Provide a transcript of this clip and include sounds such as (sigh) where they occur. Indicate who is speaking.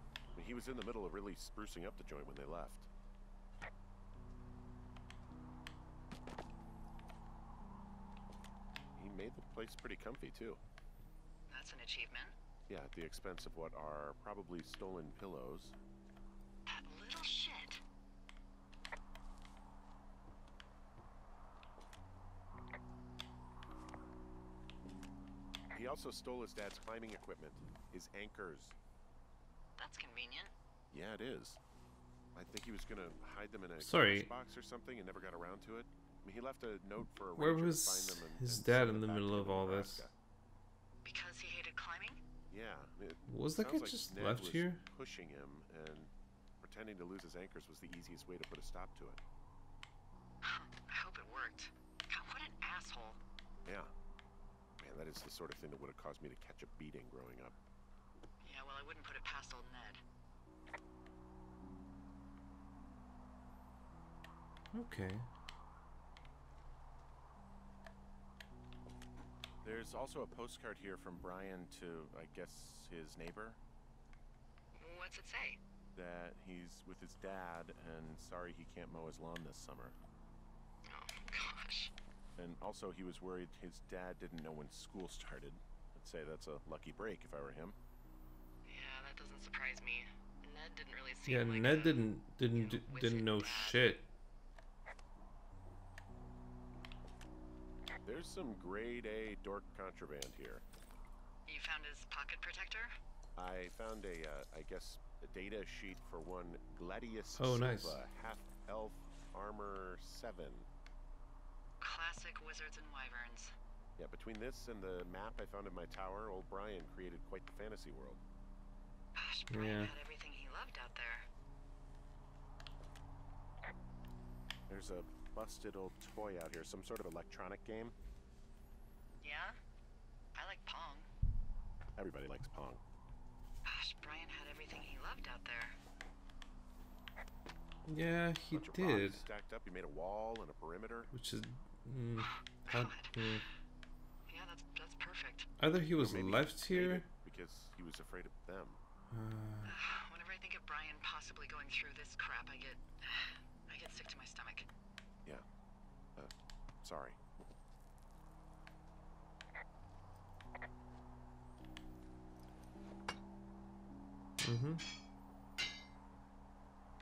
Speaker 1: He was in the middle of really sprucing up the joint when they left. Made the place pretty comfy, too.
Speaker 2: That's an achievement.
Speaker 1: Yeah, at the expense of what are probably stolen pillows.
Speaker 2: That little shit.
Speaker 1: He also stole his dad's climbing equipment, his anchors.
Speaker 2: That's convenient.
Speaker 1: Yeah, it is. I think he was gonna hide them in a
Speaker 3: Sorry.
Speaker 1: box or something and never got around to it. I mean, he left a note for a
Speaker 3: Where
Speaker 1: ranger
Speaker 3: was
Speaker 1: to find them and,
Speaker 3: his
Speaker 1: and
Speaker 3: dad in the middle of
Speaker 1: in
Speaker 3: all this?
Speaker 2: Because he hated climbing?
Speaker 1: Yeah. It
Speaker 3: Was that
Speaker 1: sounds
Speaker 3: kid
Speaker 1: like
Speaker 3: just
Speaker 1: Ned
Speaker 3: left
Speaker 1: was
Speaker 3: here?
Speaker 1: Pushing him and pretending to lose his anchors was the easiest way to put a stop to it. (sighs)
Speaker 2: I hope it worked. God, what an asshole.
Speaker 1: Yeah. Man, that is the sort of thing that would have caused me to catch a beating growing up.
Speaker 2: Yeah, well, I wouldn't put it past old Ned.
Speaker 3: Okay.
Speaker 1: There's also a postcard here from Brian to, I guess, his neighbor.
Speaker 2: What's it say?
Speaker 1: That he's with his dad and sorry he can't mow his lawn this summer.
Speaker 2: Oh, gosh.
Speaker 1: And also, he was worried his dad didn't know when school started. I'd say that's a lucky break if I were him.
Speaker 2: Yeah, that doesn't surprise me. Ned didn't really seem
Speaker 3: Yeah,
Speaker 2: like
Speaker 3: Ned
Speaker 2: a-
Speaker 3: didn't didn't
Speaker 2: you
Speaker 3: d-
Speaker 2: know,
Speaker 3: didn't know
Speaker 2: dad.
Speaker 3: shit.
Speaker 1: There's some grade A dork contraband here.
Speaker 2: You found his pocket protector?
Speaker 1: I found a, uh, I guess, a data sheet for one Gladius
Speaker 3: Oh,
Speaker 1: Silva,
Speaker 3: nice.
Speaker 1: half elf armor seven.
Speaker 2: Classic wizards and wyverns.
Speaker 1: Yeah, between this and the map I found in my tower, old Brian created quite the fantasy world.
Speaker 2: Gosh, Brian
Speaker 3: Yeah.
Speaker 2: had everything he loved out there.
Speaker 1: There's a busted old toy out here, some sort of electronic game.
Speaker 2: Yeah? I like Pong.
Speaker 1: Everybody likes Pong.
Speaker 2: Gosh, Brian had everything he loved out there.
Speaker 3: Yeah, he
Speaker 1: Bunch
Speaker 3: did.
Speaker 1: rocks stacked up. He made a wall and a perimeter.
Speaker 3: Which is mm, (sighs) how,
Speaker 2: God.
Speaker 3: mm.
Speaker 2: Yeah, that's that's perfect.
Speaker 3: either he was
Speaker 1: maybe he
Speaker 3: left here.
Speaker 1: because he was afraid of them.
Speaker 3: Uh, (sighs)
Speaker 2: Whenever I think of Brian possibly going through this crap, I get (sighs) I get sick to my stomach.
Speaker 1: Sorry.
Speaker 3: mm-hmm.